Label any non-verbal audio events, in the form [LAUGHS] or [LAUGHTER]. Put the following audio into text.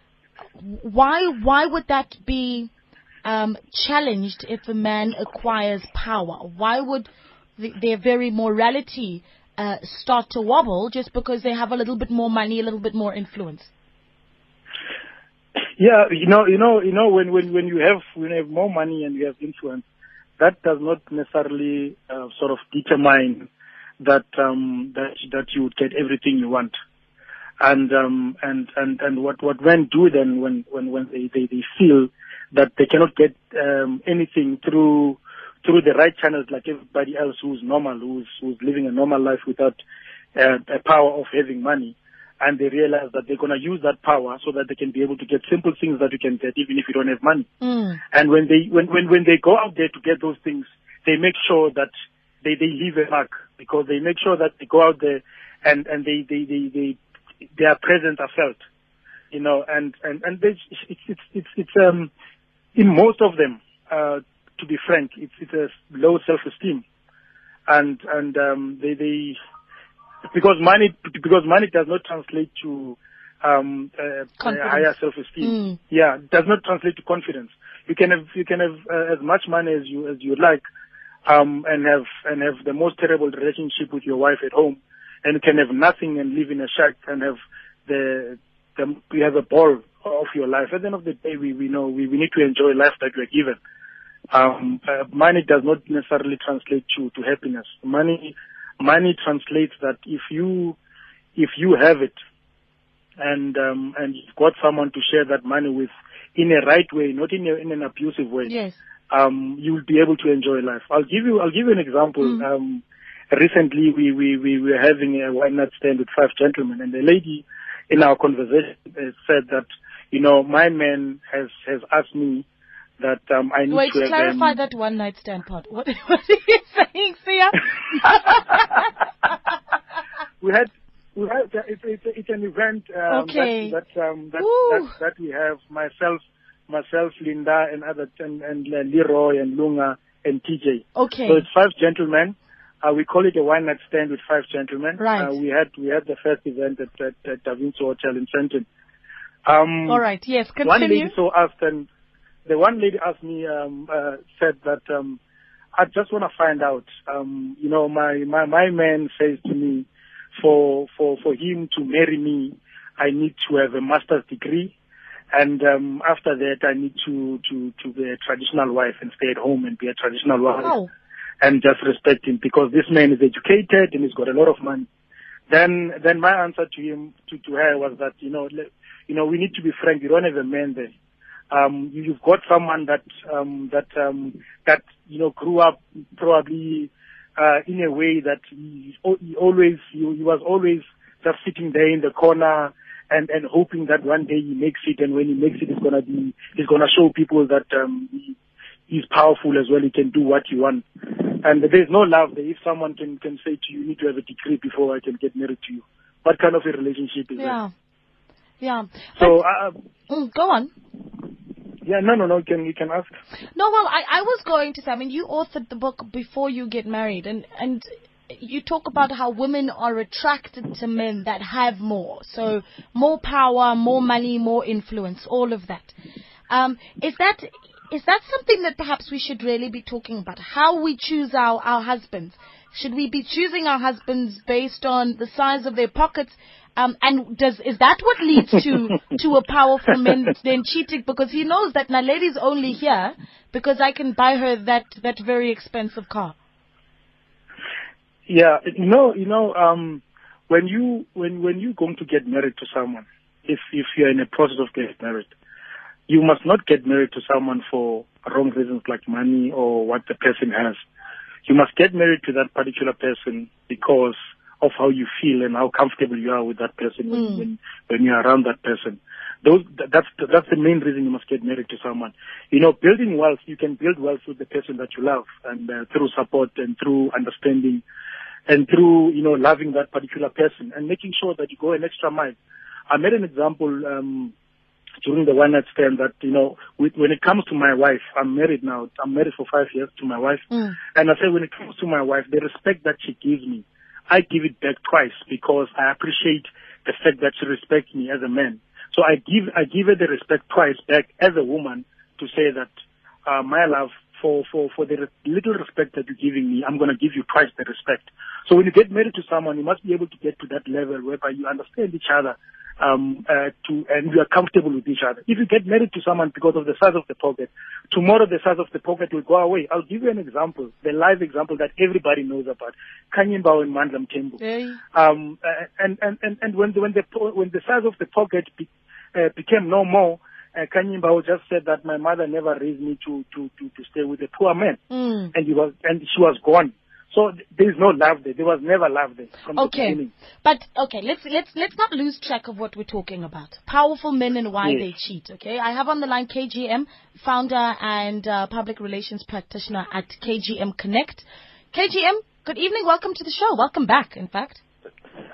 Why why would that be um, challenged if a man acquires power? Why would the, their very morality uh, start to wobble just because they have a little bit more money, a little bit more influence? Yeah, you know, you know, you know, when when when you have when you have more money and you have influence, that does not necessarily uh, sort of determine that um, that that you would get everything you want. And um, and and and what what men do then when when when they they, they feel that they cannot get um, anything through through the right channels like everybody else who's normal, who's who's living a normal life without uh, the power of having money and they realize that they're going to use that power so that they can be able to get simple things that you can get even if you don't have money. Mm. And when they when, when when they go out there to get those things, they make sure that they they leave a mark because they make sure that they go out there and and they they they, they their presence are felt, you know. And and and it's it's it's it's, it's um in most of them, uh, to be frank, it's it's a low self esteem, and and um they they because money because money does not translate to um, uh, higher self-esteem. Mm. Yeah, does not translate to confidence. You can have you can have uh, as much money as you as you like, um, and have and have the most terrible relationship with your wife at home, and you can have nothing and live in a shack and have the, the you have a ball of your life. At the end of the day, we, we know we, we need to enjoy life that we're given. Um, uh, money does not necessarily translate to, to happiness. Money, money translates that if you, if you have it, and um, and you've got someone to share that money with in a right way, not in a, in an abusive way. Yes. Um, you'll be able to enjoy life. I'll give you I'll give you an example. Mm. Um, recently we, we, we were having a wine night stand with five gentlemen and the lady in our conversation uh, said that, you know, my man has, has asked me that um, I need Wait, to clarify um, that one night stand part. What, [LAUGHS] what are you saying, Siya? [LAUGHS] we had we had uh, it's it's, it's an event um, Okay. that that, um, that, that that we have myself myself Linda and other and, and uh, Leroy and Lunga and TJ. okay. So it's five gentlemen. Uh, we call it a one night stand with five gentlemen. Right. Uh, we had we had the first event at, at, at Da Vinci Hotel in Sandton. Um, All right. Yes. Continue. one lady so asked, and the one lady asked me, um, uh, said that um, I just want to find out. Um, you know, my, my my man says to me, for for for him to marry me, I need to have a master's degree, and um, after that, I need to to to be a traditional wife and stay at home and be a traditional wife Oh. and just respect him because this man is educated and he's got a lot of money. Then, then my answer to him, to, to her was that, you know, you know, we need to be frank. You don't have a man there. Um, you, you've got someone that, um, that, um, that, you know, grew up probably, uh, in a way that he, he always, he, he was always just sitting there in the corner and, and hoping that one day he makes it and when he makes it, he's gonna be, he's gonna show people that, um, he, he's powerful as well. He can do what you want. And there's no love there. If someone can, can say to you, you need to have a degree before I can get married to you. What kind of a relationship is Yeah. Yeah. that? So, uh, mm, go on. Yeah, no, no, no, you can, you can ask. No, well, I, I was going to say, I mean, you authored the book before you get married, and, and you talk about how women are attracted to men that have more. So, more power, more money, more influence, all of that. Um, is that is that something that perhaps we should really be talking about? How we choose our, our husbands? Should we be choosing our husbands based on the size of their pockets? Um, and does is that what leads to [LAUGHS] to a powerful man then cheating because he knows that my lady's only here because I can buy her that that very expensive car. Yeah, you know, you know, um, when you when when you're going to get married to someone, if if you're in a process of getting married, you must not get married to someone for wrong reasons like money or what the person has. You must get married to that particular person because of how you feel and how comfortable you are with that person when, Mm. when when you're around that person. Those that's the, that's the main reason you must get married to someone. You know, building wealth, you can build wealth with the person that you love and uh, through support and through understanding and through you know loving that particular person and making sure that you go an extra mile. I made an example um, during the one night stand that you know with, when it comes to my wife, I'm married now. I'm married for five years to my wife, Mm. and I say when it comes to my wife, the respect that she gives me, I give it back twice because I appreciate the fact that she respects me as a man. So I give I give her the respect twice back as a woman to say that uh, my love for for for the little respect that you're giving me, I'm going to give you twice the respect. So when you get married to someone, you must be able to get to that level whereby you understand each other, um, uh, to and you are comfortable with each other. If you get married to someone because of the size of the pocket, tomorrow the size of the pocket will go away. I'll give you an example, the live example that everybody knows about, Khanyi Mbau and Mandla Mthembu. Hey. Um, uh, and, and, and, and when the, when the, when the size of the pocket be, uh, became no more, uh, Khanyi Mbau just said that my mother never raised me to, to, to, to stay with a poor man. Mm. And he was, and she was gone. So there is no love there. There was never love there from the Okay, beginning. but okay, let's let's let's not lose track of what we're talking about. Powerful men and why Yes. they cheat. Okay, I have on the line KGM, founder and uh, public relations practitioner at KGM Connect. KGM, good evening. Welcome to the show. Welcome back. In fact.